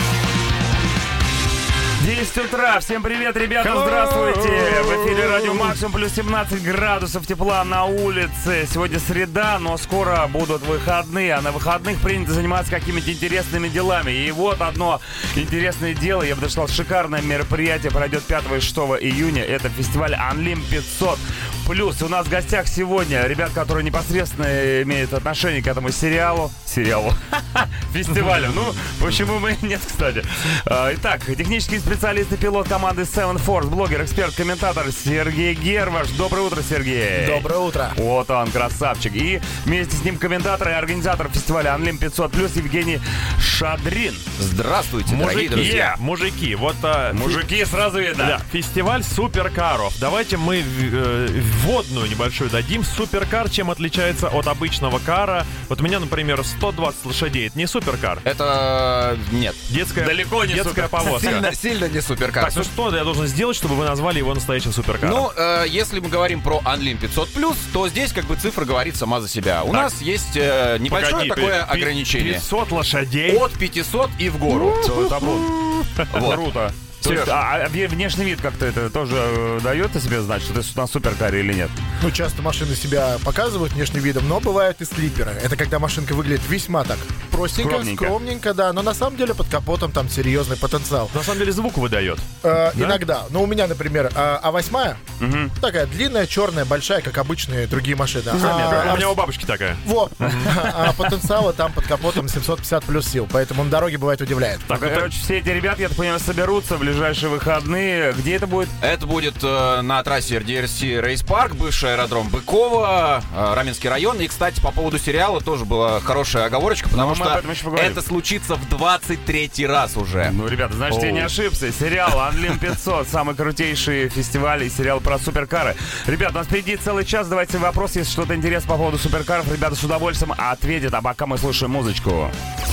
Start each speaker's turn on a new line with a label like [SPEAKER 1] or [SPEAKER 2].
[SPEAKER 1] 10 утра. Всем привет, ребята.
[SPEAKER 2] Hello!
[SPEAKER 1] Здравствуйте. В эфире радио Максимум плюс 17 градусов тепла на улице. Сегодня среда, но скоро будут выходные. А на выходных принято заниматься какими-то интересными делами. И вот одно интересное дело. Я бы даже сказал, шикарное мероприятие пройдет 5 и 6 июня. Это фестиваль Unlim 500. Плюс у нас в гостях сегодня ребят, которые непосредственно имеют отношение к этому сериалу. Сериалу. Фестивалю. Ну, почему мы нет, кстати. А, Итак, технический специалист и пилот команды Seven Force, блогер, эксперт, комментатор Сергей Герваш. Доброе утро, Сергей.
[SPEAKER 2] Доброе утро.
[SPEAKER 1] Вот он, красавчик. И вместе с ним комментатор и организатор фестиваля Unlim 500 плюс Евгений Шадрин.
[SPEAKER 3] Здравствуйте, дорогие
[SPEAKER 2] Мужики,
[SPEAKER 3] друзья.
[SPEAKER 2] мужики, вот а,
[SPEAKER 1] Мужики, сразу видно.
[SPEAKER 2] Да, фестиваль суперкаров. Давайте мы э, вводную небольшую дадим. Суперкар чем отличается от обычного кара? Вот у меня, например, 120 лошадей. Это не суперкар.
[SPEAKER 3] Это нет.
[SPEAKER 2] Детская,
[SPEAKER 1] Далеко не
[SPEAKER 2] детская
[SPEAKER 1] супер.
[SPEAKER 2] повозка.
[SPEAKER 3] Сильно, сильно не суперкар.
[SPEAKER 2] Так, ну что я должен сделать, чтобы вы назвали его настоящим суперкаром?
[SPEAKER 3] Ну, э, если мы говорим про Unlim 500 то здесь как бы цифра говорит сама за себя. У
[SPEAKER 2] Так.
[SPEAKER 3] нас есть э, небольшое
[SPEAKER 2] Погоди,
[SPEAKER 3] такое ограничение.
[SPEAKER 2] 500 лошадей.
[SPEAKER 3] От 500 и в гору.
[SPEAKER 1] Круто. Есть, а, а вне- внешний вид как-то это тоже э, дает о себе знать, что ты на суперкаре или нет?
[SPEAKER 4] Ну, часто машины себя показывают внешним видом, но бывают и слиперы. Это когда машинка выглядит весьма так простенько,
[SPEAKER 1] Скромненько.
[SPEAKER 4] скромненько, да, но на самом деле под капотом там серьезный потенциал.
[SPEAKER 2] На самом деле звук выдает.
[SPEAKER 4] Э,
[SPEAKER 2] Да?
[SPEAKER 4] Иногда. Ну, у меня, например, э, А8, такая длинная, черная, большая, как обычные другие машины. А,
[SPEAKER 2] у меня у бабушки такая.
[SPEAKER 4] Вот. А потенциала там под капотом 750 плюс сил, поэтому на дороге бывает удивляет.
[SPEAKER 1] Так,
[SPEAKER 2] ну,
[SPEAKER 1] короче, все эти ребята, я так понимаю, соберутся в ближайшие выходные. Где это будет?
[SPEAKER 3] Это будет э, на трассе RDRC Рейс Парк, бывший аэродром Быкова, э, Раменский район. И, кстати, по поводу сериала тоже была хорошая оговорочка, потому
[SPEAKER 1] Ну, об
[SPEAKER 3] что это случится в 23 раз уже.
[SPEAKER 1] Ну, ребята, значит, я не ошибся. Сериал Unlim 500, самый крутейший фестиваль и сериал про суперкары. Ребят, у нас впереди целый час. Давайте вопрос, если что-то интересно по поводу суперкаров. Ребята с удовольствием ответят, а пока мы слушаем музычку.